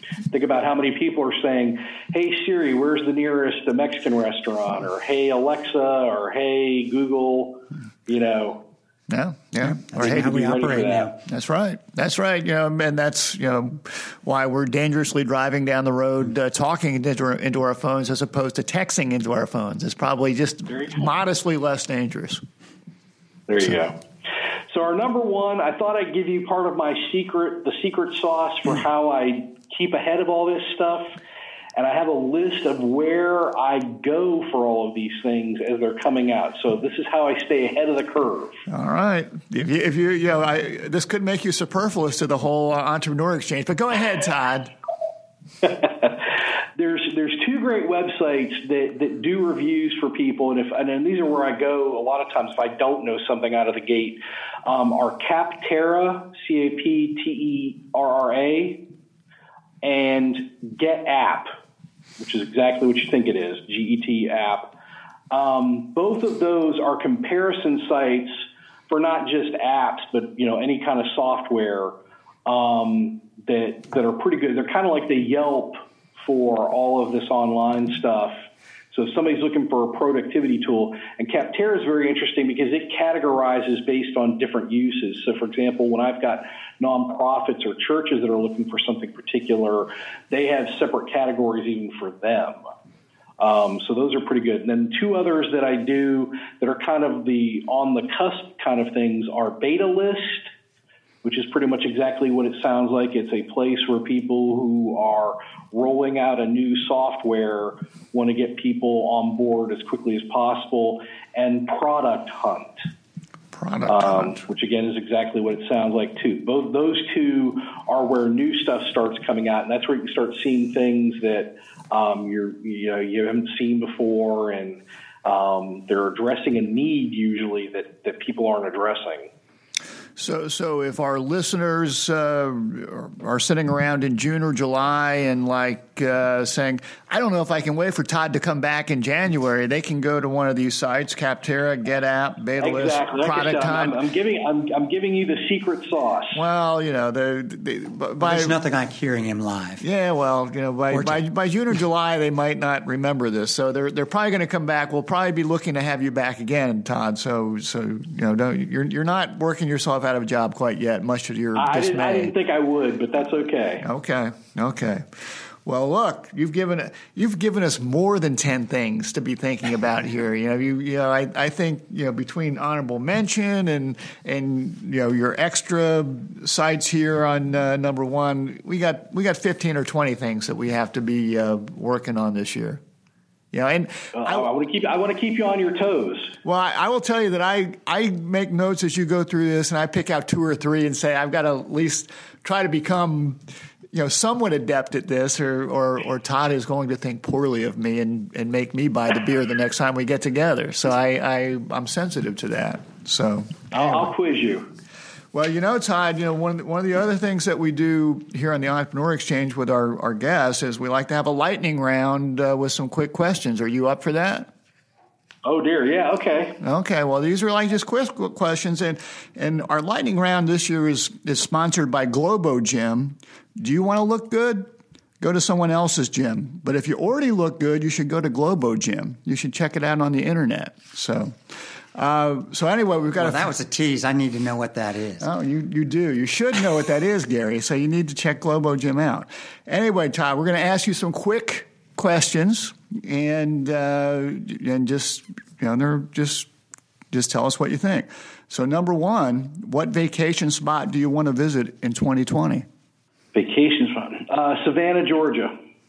Think about how many people are saying, "Hey Siri, where's the nearest Mexican restaurant?" or "Hey Alexa," or "Hey Google." You know, yeah, yeah. Or hey, how we operate now. That's right. That's right. You know, and that's you know why we're dangerously driving down the road, uh, talking into our, into our phones as opposed to texting into our phones. It's probably just modestly less dangerous. There you so. go. So our number one, I thought I'd give you part of my secret, the secret sauce for how I keep ahead of all this stuff and I have a list of where I go for all of these things as they're coming out. So this is how I stay ahead of the curve. All right. If you, if you, you know, I, this could make you superfluous to the whole uh, entrepreneur exchange, but go ahead, Todd. there's there's two great websites that, that do reviews for people, and if and these are where I go a lot of times if I don't know something out of the gate. Um, are Capterra, C A P T E R R A, and Get App which is exactly what you think it is, GET app. Um, both of those are comparison sites for not just apps, but you know any kind of software um, that that are pretty good. They're kind of like the Yelp for all of this online stuff. So if somebody's looking for a productivity tool, and Capterra is very interesting because it categorizes based on different uses. So for example, when I've got nonprofits or churches that are looking for something particular, they have separate categories even for them. Um, so those are pretty good. And then two others that I do that are kind of the on the cusp kind of things are Beta List, which is pretty much exactly what it sounds like. It's a place where people who are rolling out a new software want to get people on board as quickly as possible. And Product Hunt. Product um, which again is exactly what it sounds like too. Both those two are where new stuff starts coming out, and that's where you start seeing things that um, you're you know you haven't seen before, and um, they're addressing a need usually that that people aren't addressing. So, so if our listeners uh, are sitting around in June or July and like uh, saying, "I don't know if I can wait for Todd to come back in January," they can go to one of these sites: Capterra, GetApp, BetaList, exactly. like Product said, I'm, I'm, giving I'm, I'm, giving you the secret sauce. Well, you know, the, the by, there's nothing like hearing him live. Yeah, well, you know, by, by, by June or July, they might not remember this, so they're they're probably going to come back. We'll probably be looking to have you back again, Todd. So, so you know, don't, you're you're not working yourself out of a job quite yet, much to your I dismay. Didn't, I didn't think I would, but that's okay. Okay, okay. Well, look, you've given you've given us more than ten things to be thinking about here. You know, you, you know, I, I think you know between honorable mention and and you know your extra sites here on uh, number one, we got we got fifteen or twenty things that we have to be uh, working on this year. You know, and uh, I, I want to keep I want to keep you on your toes. Well, I, I, will tell you that I I make notes as you go through this, and I pick out two or three and say I've got to at least try to become you know somewhat adept at this, or or, or Todd is going to think poorly of me and, and make me buy the beer the next time we get together. So I, I I'm sensitive to that. So I'll, I'll quiz you. Well, you know, Todd, you know, one of, the, one of the other things that we do here on the Entrepreneur Exchange with our, our guests is we like to have a lightning round uh, with some quick questions. Are you up for that? Oh dear, yeah, okay. Okay, well, these are like just quick questions, and and our lightning round this year is is sponsored by Globo Gym. Do you want to look good? Go to someone else's gym. But if you already look good, you should go to Globo Gym. You should check it out on the internet. So. Uh, so anyway, we've got. Well, that was a tease. I need to know what that is. Oh, you you do. You should know what that is, Gary. So you need to check Globo Gym out. Anyway, Todd, we're going to ask you some quick questions, and uh, and just you know, just just tell us what you think. So, number one, what vacation spot do you want to visit in 2020? Vacation spot, uh, Savannah, Georgia.